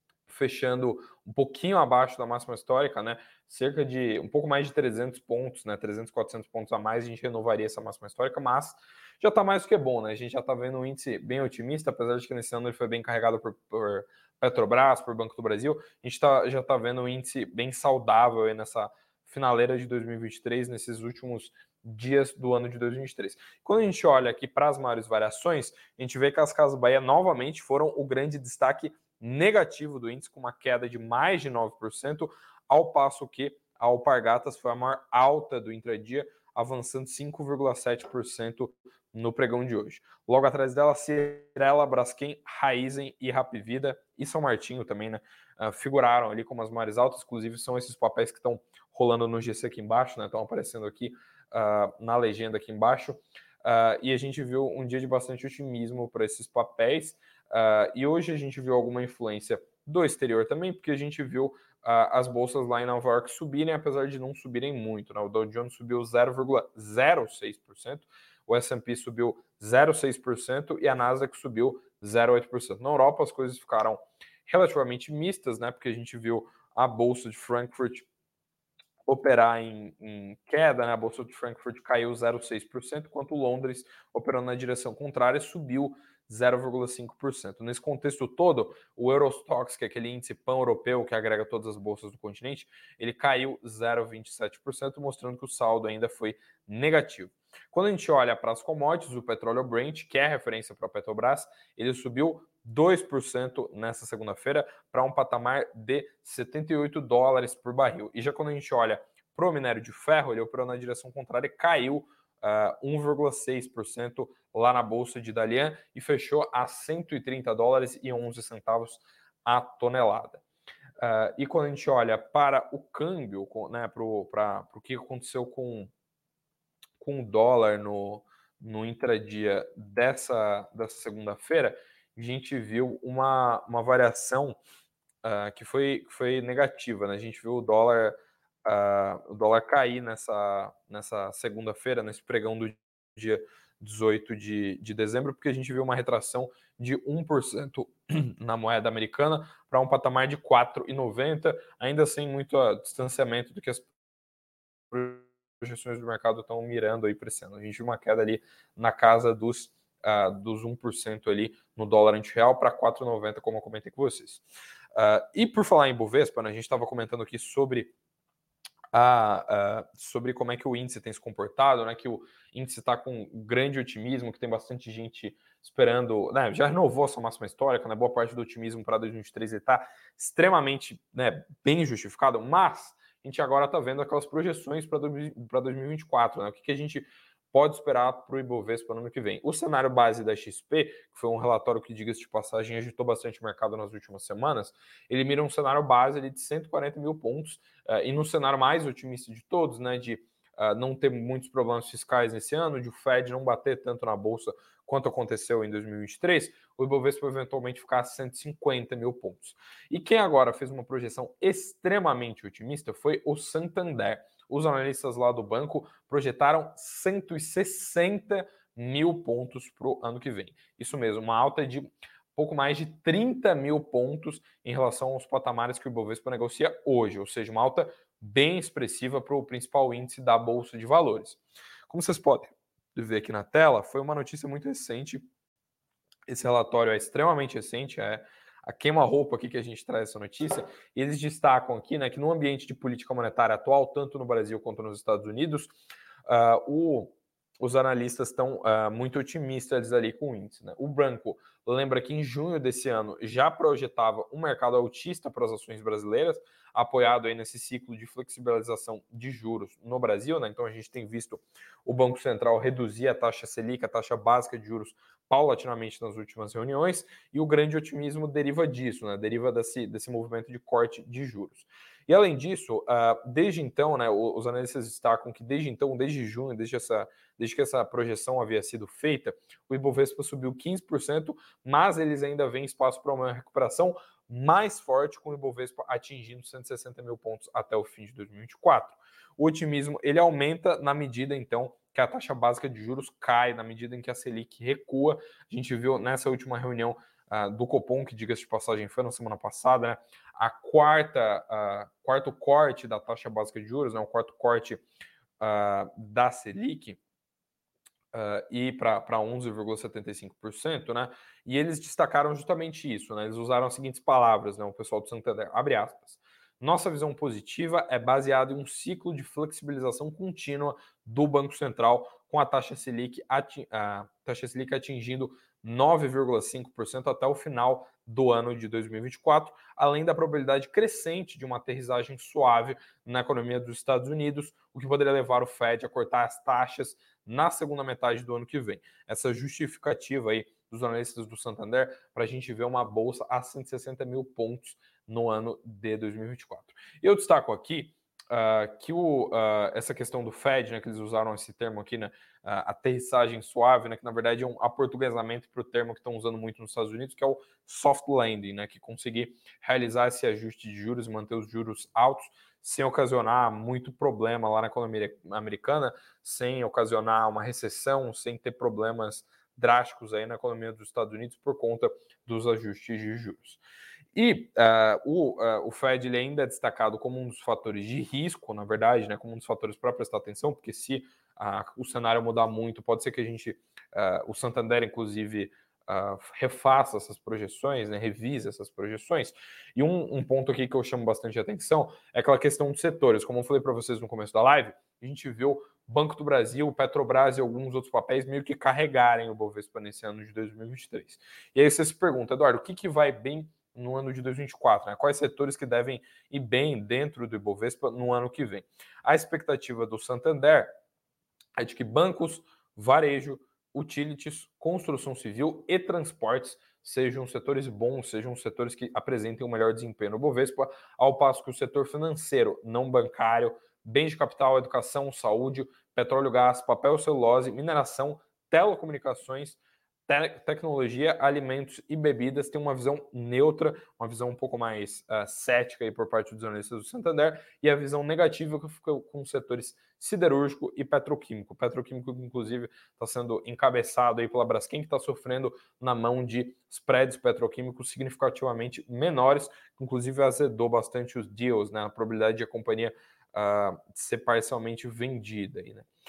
fechando um pouquinho abaixo da máxima histórica, né? Cerca de um pouco mais de 300 pontos, né? 300, 400 pontos a mais, a gente renovaria essa máxima histórica, mas já está mais do que bom, né? A gente já está vendo um índice bem otimista, apesar de que nesse ano ele foi bem carregado por, por Petrobras, por Banco do Brasil, a gente tá, já está vendo um índice bem saudável nessa finaleira de 2023, nesses últimos dias do ano de 2023. Quando a gente olha aqui para as maiores variações, a gente vê que as Casas Bahia novamente foram o grande destaque negativo do índice, com uma queda de mais de 9%, ao passo que a Alpargatas foi a maior alta do intradia, avançando 5,7% no pregão de hoje. Logo atrás dela, Cirela, Braskem, Raizen e Rapvida e São Martinho também, né? Uh, figuraram ali como as maiores altas, inclusive são esses papéis que estão rolando no GC aqui embaixo, né? Estão aparecendo aqui uh, na legenda aqui embaixo. Uh, e a gente viu um dia de bastante otimismo para esses papéis. E hoje a gente viu alguma influência do exterior também, porque a gente viu as bolsas lá em Nova York subirem, apesar de não subirem muito. Né? O Dow Jones subiu 0,06%, o S&P subiu 0,6% e a Nasdaq subiu 0,8%. Na Europa as coisas ficaram relativamente mistas, né? Porque a gente viu a bolsa de Frankfurt operar em, em queda, né? A bolsa de Frankfurt caiu 0,6%, enquanto Londres, operando na direção contrária, subiu 0,5%. Nesse contexto todo, o Eurostox, que é aquele índice pan-europeu que agrega todas as bolsas do continente, ele caiu 0,27%, mostrando que o saldo ainda foi negativo. Quando a gente olha para as commodities, o petróleo Brent, que é referência para a Petrobras, ele subiu 2% nessa segunda-feira para um patamar de 78 dólares por barril. E já quando a gente olha para o minério de ferro, ele operou na direção contrária e caiu 1,6% lá na bolsa de Dalian e fechou a 130 dólares e 11 centavos a tonelada. Uh, e quando a gente olha para o câmbio, né, para o que aconteceu com, com o dólar no, no intradia dessa, dessa segunda-feira, a gente viu uma, uma variação uh, que foi, foi negativa. Né? A gente viu o dólar, uh, o dólar cair nessa, nessa segunda-feira, nesse pregão do dia 18 de, de dezembro, porque a gente viu uma retração de 1% na moeda americana para um patamar de 4,90, ainda sem muito distanciamento do que as projeções do mercado estão mirando aí para esse ano. A gente viu uma queda ali na casa dos, uh, dos 1% ali no dólar anti-real para 4,90, como eu comentei com vocês. Uh, e por falar em Bovespa, né, a gente estava comentando aqui sobre a, sobre como é que o índice tem se comportado, né? Que o índice está com grande otimismo, que tem bastante gente esperando, né? Já renovou a sua máxima histórica, né? Boa parte do otimismo para 2023 está extremamente, né? Bem justificado, mas a gente agora está vendo aquelas projeções para 2024, né? O que, que a gente pode esperar para o Ibovespa no ano que vem. O cenário base da XP, que foi um relatório que, diga-se de passagem, agitou bastante o mercado nas últimas semanas, ele mira um cenário base ali de 140 mil pontos, uh, e no cenário mais otimista de todos, né, de uh, não ter muitos problemas fiscais nesse ano, de o Fed não bater tanto na bolsa quanto aconteceu em 2023, o Ibovespa eventualmente ficar a 150 mil pontos. E quem agora fez uma projeção extremamente otimista foi o Santander os analistas lá do banco projetaram 160 mil pontos para o ano que vem. Isso mesmo, uma alta de pouco mais de 30 mil pontos em relação aos patamares que o Ibovespa negocia hoje, ou seja, uma alta bem expressiva para o principal índice da Bolsa de Valores. Como vocês podem ver aqui na tela, foi uma notícia muito recente. Esse relatório é extremamente recente, é a queima-roupa aqui que a gente traz essa notícia, eles destacam aqui né, que no ambiente de política monetária atual, tanto no Brasil quanto nos Estados Unidos, uh, o, os analistas estão uh, muito otimistas ali com o índice. Né? O Branco lembra que em junho desse ano já projetava um mercado altista para as ações brasileiras, apoiado aí nesse ciclo de flexibilização de juros no Brasil. Né? Então a gente tem visto o Banco Central reduzir a taxa Selic, a taxa básica de juros, paulatinamente nas últimas reuniões, e o grande otimismo deriva disso, né? deriva desse, desse movimento de corte de juros. E além disso, uh, desde então, né, os analistas destacam que desde então, desde junho, desde, essa, desde que essa projeção havia sido feita, o Ibovespa subiu 15%, mas eles ainda veem espaço para uma recuperação mais forte, com o Ibovespa atingindo 160 mil pontos até o fim de 2024. O otimismo ele aumenta na medida, então, que a taxa básica de juros cai na medida em que a Selic recua. A gente viu nessa última reunião uh, do Copom, que diga-se de passagem foi na semana passada, né, a quarta, uh, quarto corte da taxa básica de juros, né, o quarto corte uh, da Selic, Uh, e para 11,75%, né? E eles destacaram justamente isso, né? Eles usaram as seguintes palavras, né? O pessoal do Santander, abre aspas. Nossa visão positiva é baseada em um ciclo de flexibilização contínua do Banco Central, com a taxa Selic, a taxa Selic atingindo 9,5% até o final do ano de 2024, além da probabilidade crescente de uma aterrissagem suave na economia dos Estados Unidos, o que poderia levar o Fed a cortar as taxas na segunda metade do ano que vem. Essa justificativa aí dos analistas do Santander para a gente ver uma bolsa a 160 mil pontos no ano de 2024. Eu destaco aqui uh, que o, uh, essa questão do Fed, né, que eles usaram esse termo aqui, né, uh, aterrissagem suave, né, que na verdade é um aportuguesamento para o termo que estão usando muito nos Estados Unidos, que é o soft landing, né, que conseguir realizar esse ajuste de juros manter os juros altos sem ocasionar muito problema lá na economia americana, sem ocasionar uma recessão, sem ter problemas drásticos aí na economia dos Estados Unidos por conta dos ajustes de juros. E uh, o, uh, o Fed ele ainda é destacado como um dos fatores de risco, na verdade, né, como um dos fatores para prestar atenção, porque se uh, o cenário mudar muito, pode ser que a gente, o Santander, inclusive, refaça essas projeções, né, revise essas projeções. E um, um, ponto aqui que eu chamo bastante atenção é aquela questão dos setores. Como eu falei para vocês no começo da live, a gente viu Banco do Brasil, Petrobras e alguns outros papéis meio que carregarem o Bovespa nesse ano de 2023. E aí você se pergunta, Eduardo, o que, que vai bem no ano de 2024? Né? Quais setores que devem ir bem dentro do Ibovespa no ano que vem? A expectativa do Santander é de que bancos, varejo, utilities, construção civil e transportes sejam setores bons, sejam setores que apresentem um melhor desempenho no Bovespa, ao passo que o setor financeiro, não bancário, bens de capital, educação, saúde, petróleo, gás, papel, celulose, mineração, telecomunicações, te tecnologia, alimentos e bebidas tem uma visão neutra, uma visão um pouco mais uh, cética aí por parte dos analistas do Santander, e a visão negativa que fica com os setores siderúrgico e petroquímico. Petroquímico, inclusive, está sendo encabeçado aí pela Braskem, que está sofrendo na mão de spreads petroquímicos significativamente menores, inclusive azedou bastante os deals, né, a probabilidade de a companhia uh, ser parcialmente vendida. Aí, né?